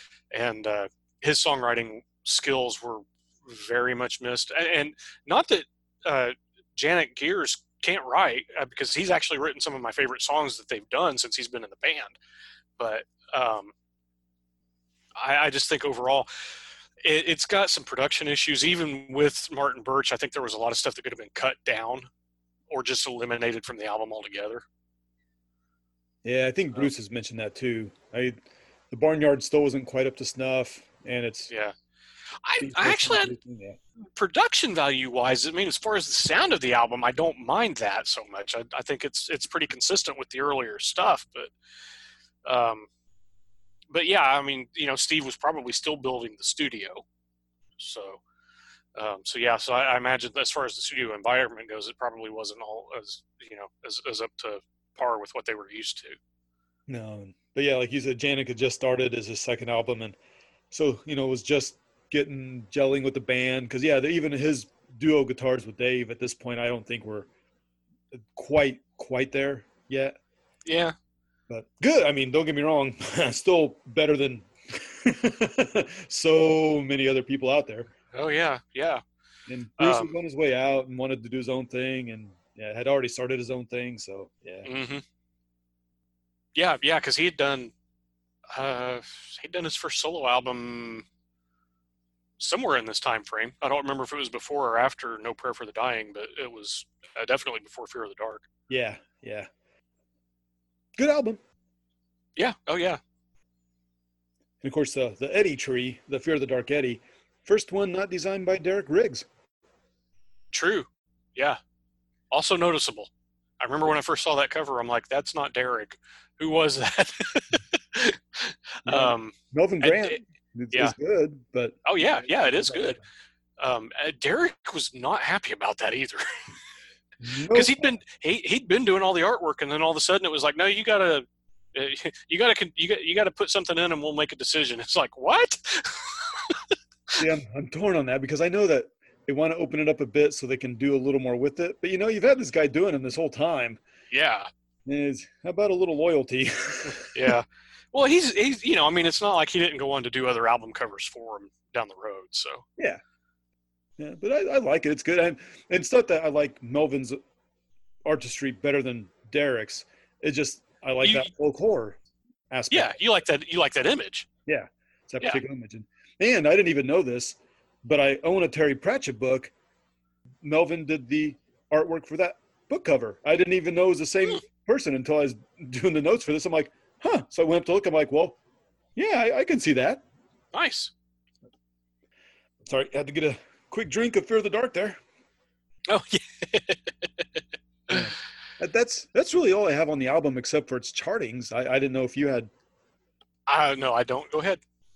and uh, his songwriting skills were very much missed. A- And not that uh, Janet Gears can't write, uh, because he's actually written some of my favorite songs that they've done since he's been in the band. But um, I, I just think overall, it, it's got some production issues. Even with Martin Birch, I think there was a lot of stuff that could have been cut down or just eliminated from the album altogether. yeah. I think uh, Bruce has mentioned that too. I, the barnyard still wasn't quite up to snuff, and it's Yeah. I, I actually, yeah. production value wise, I mean, as far as the sound of the album, I don't mind that so much. I, I think it's it's pretty consistent with the earlier stuff, but Um, but yeah, I mean, you know, Steve was probably still building the studio. So, um, so yeah, so I, I imagine as far as the studio environment goes, it probably wasn't all as, you know, as, as up to par with what they were used to. No, Um, but yeah, like you said, Janica just started as his second album, and so you know it was just getting gelling with the band because yeah, the- even his duo guitars with Dave at this point, I don't think were quite quite there yet. Yeah. But good. I mean, don't get me wrong, still better than so many other people out there. Oh yeah. Yeah. And Bruce Um, was on his way out and wanted to do his own thing, and yeah, had already started his own thing. So yeah, hmm Yeah, yeah, because he had done uh, he'd done his first solo album somewhere in this time frame. I don't remember if it was before or after No Prayer for the Dying, but it was uh, definitely before Fear of the Dark. yeah, yeah. Good album. Yeah. Oh yeah. And of course, the the Eddie tree, the Fear of the Dark Eddie, first one not designed by Derek Riggs. True. Yeah. Also noticeable. I remember when I first saw that cover, I'm like, "That's not Derek. Who was that?" um, Uh, Melvin I- Grant it- is, yeah. is good, but oh yeah, yeah, it is good. Um, uh, Derek was not happy about that either. Nope. because he'd been he he'd been doing all the artwork, and then all of a sudden it was like, no, you gotta, uh, you gotta, con- you got you gotta put something in, and we'll make a decision. It's like what? See, I'm, I'm torn on that because I know that they want to open it up a bit so they can do a little more with it. But you know, you've had this guy doing them this whole time. yeah, Is how about a little loyalty? yeah. Well, he's he's you know, I mean, it's not like he didn't go on to do other album covers for him down the road. So yeah, but I, I like it. It's good. And and it's not that I like Melvin's artistry better than Derek's. It just I like You- that folk horror aspect. yeah, you like that you like that image. It's that Yeah. particular image. And- And I didn't even know this, but I own a Terry Pratchett book. Melvin did the artwork for that book cover. I didn't even know it was the same Hmm. person until I was doing the notes for this. I'm like, huh. So I went up to look. I'm like, well, yeah, I, I can see that. Nice. Sorry, had to get a quick drink of Fear of the Dark there. Oh yeah. That- That's that's really all I have on the album except for its chartings. I, I didn't know if you had I no, I don't. Go ahead.